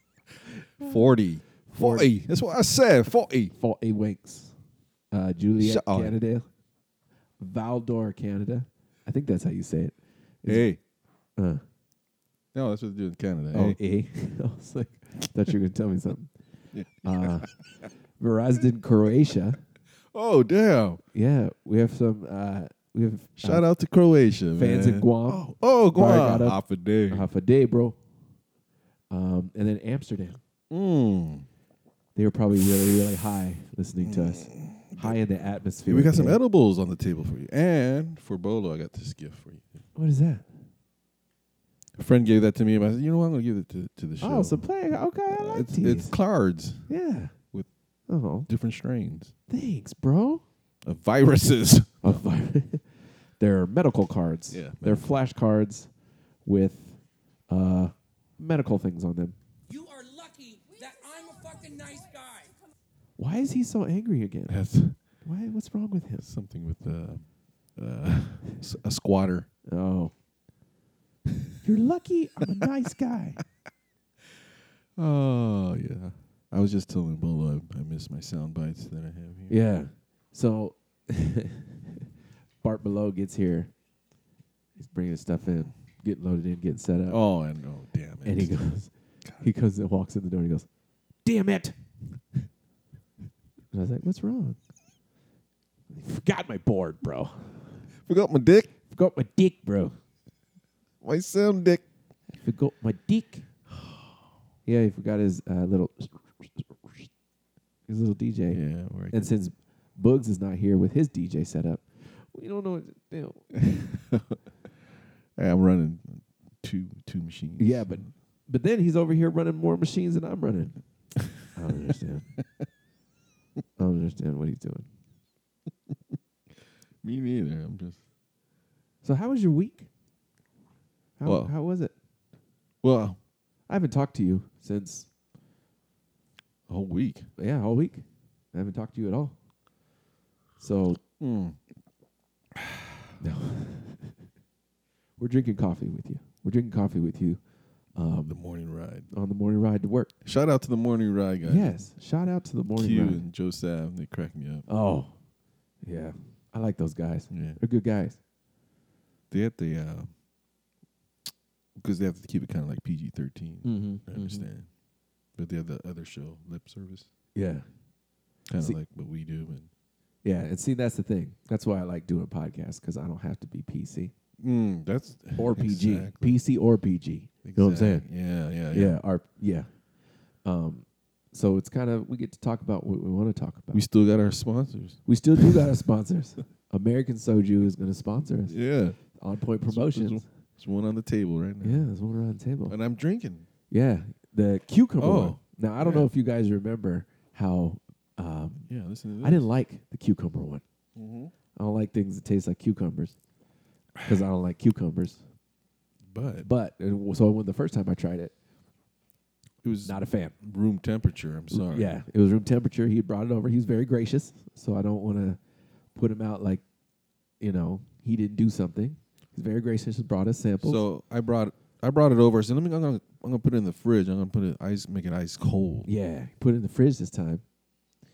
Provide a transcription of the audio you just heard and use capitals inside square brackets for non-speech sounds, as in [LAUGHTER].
forty. Forty. That's what I said. Forty. Forty winks. Uh, Juliet, Shut up. Canada. Valdor, Canada. I think that's how you say it. Hey. Uh, No, that's what they do in Canada. Oh, eh? eh? [LAUGHS] I was like, I thought you were going to tell me [LAUGHS] something. Uh, Varazdin, Croatia. Oh, damn. Yeah, we have some. Uh, we have Shout out to Croatia. Oh. fans man. in Guam. Oh, oh Guam. Vargata. Half a day. Half a day, bro. Um, and then Amsterdam. Mm. They were probably really, really high listening to us. High in the atmosphere. Mm. we got some man. edibles on the table for you. And for Bolo, I got this gift for you. What is that? A friend gave that to me. And I said, you know what? I'm going to give it to, to the show. Oh, some playing. Okay, I like it's, these. it's cards yeah. with Oh, different strains thanks, bro. of viruses. A [LAUGHS] vi- They're medical cards. Yeah, They're flash cards with uh, medical things on them. You are lucky that I'm a fucking nice guy. Why is he so angry again? [LAUGHS] That's Why? What's wrong with him? something with uh, uh, s- a squatter. Oh, [LAUGHS] you're lucky. I'm a nice guy. Oh, yeah. I was just telling Bolo I, I miss my sound bites that I have here. Yeah. So [LAUGHS] Bart below gets here. He's bringing his stuff in, getting loaded in, getting set up, Oh, and oh, damn it. and he goes, he comes and walks in the door. and He goes, "Damn it!" And I was like, "What's wrong?" Forgot my board, bro. [LAUGHS] Forgot my dick. Forgot my dick, bro. My sound dick. Forgot my dick. Yeah, he forgot his uh, little his little DJ. Yeah, where I And since Bugs is not here with his DJ setup, we don't know. What to do. Hey, I'm running two two machines. Yeah, but but then he's over here running more machines than I'm running. I don't understand. I don't understand what he's doing. me neither. I'm just So how was your week? How Well- how was it? well I haven't talked to you since a whole week. yeah all week. I haven't talked to you at all. So Hmm. No. We're drinking coffee with you. We're drinking coffee with you um, The morning ride. on the morning ride to work. Shout out to the morning ride guys. Yes. Shout out to the morning Q ride. and Joe Sav, they crack me up. Oh, yeah. I like those guys. Yeah, They're good guys. they had the uh, because they have to keep it kind of like PG 13 Mm-hmm. I understand, but they have the other show, Lip Service, Yeah. kind of See- like what we do. Yeah. And see, that's the thing. That's why I like doing podcasts because I don't have to be PC And mm, that's or PG. Exactly. PC or PG. You know what I'm saying? Exact- Yeah, yeah, yeah. Yeah. Our, yeah. Um, so it's kind of, we get to talk about what we want to talk about. We still got our sponsors. We still do got our sponsors. [LAUGHS] American Soju is going to sponsor us. Yeah, On Point There's- there's Promotions. one- There's one on the table right now. Yeah, there's one around the table. and I'm drinking. Yeah, the cucumber. Oh, one. Now I don't yeah. know if you guys remember how um, Yeah, listen to this. I didn't like the cucumber one. Mhm. I don't like things that taste like cucumbers because I don't like cucumbers. but, But and w- so when the first time I tried it, it was not a fan. room temperature. I'm sorry. Yeah, it was room temperature. He brought it over. He was very gracious, so I don't want to put him out like you know he didn't do something. He's very gracious. Brought us samples. So I brought I brought it over. I said, "Let me. I'm gonna, I'm gonna put it in the fridge. I'm gonna put it ice, make it ice cold. Yeah, put it in the fridge this time.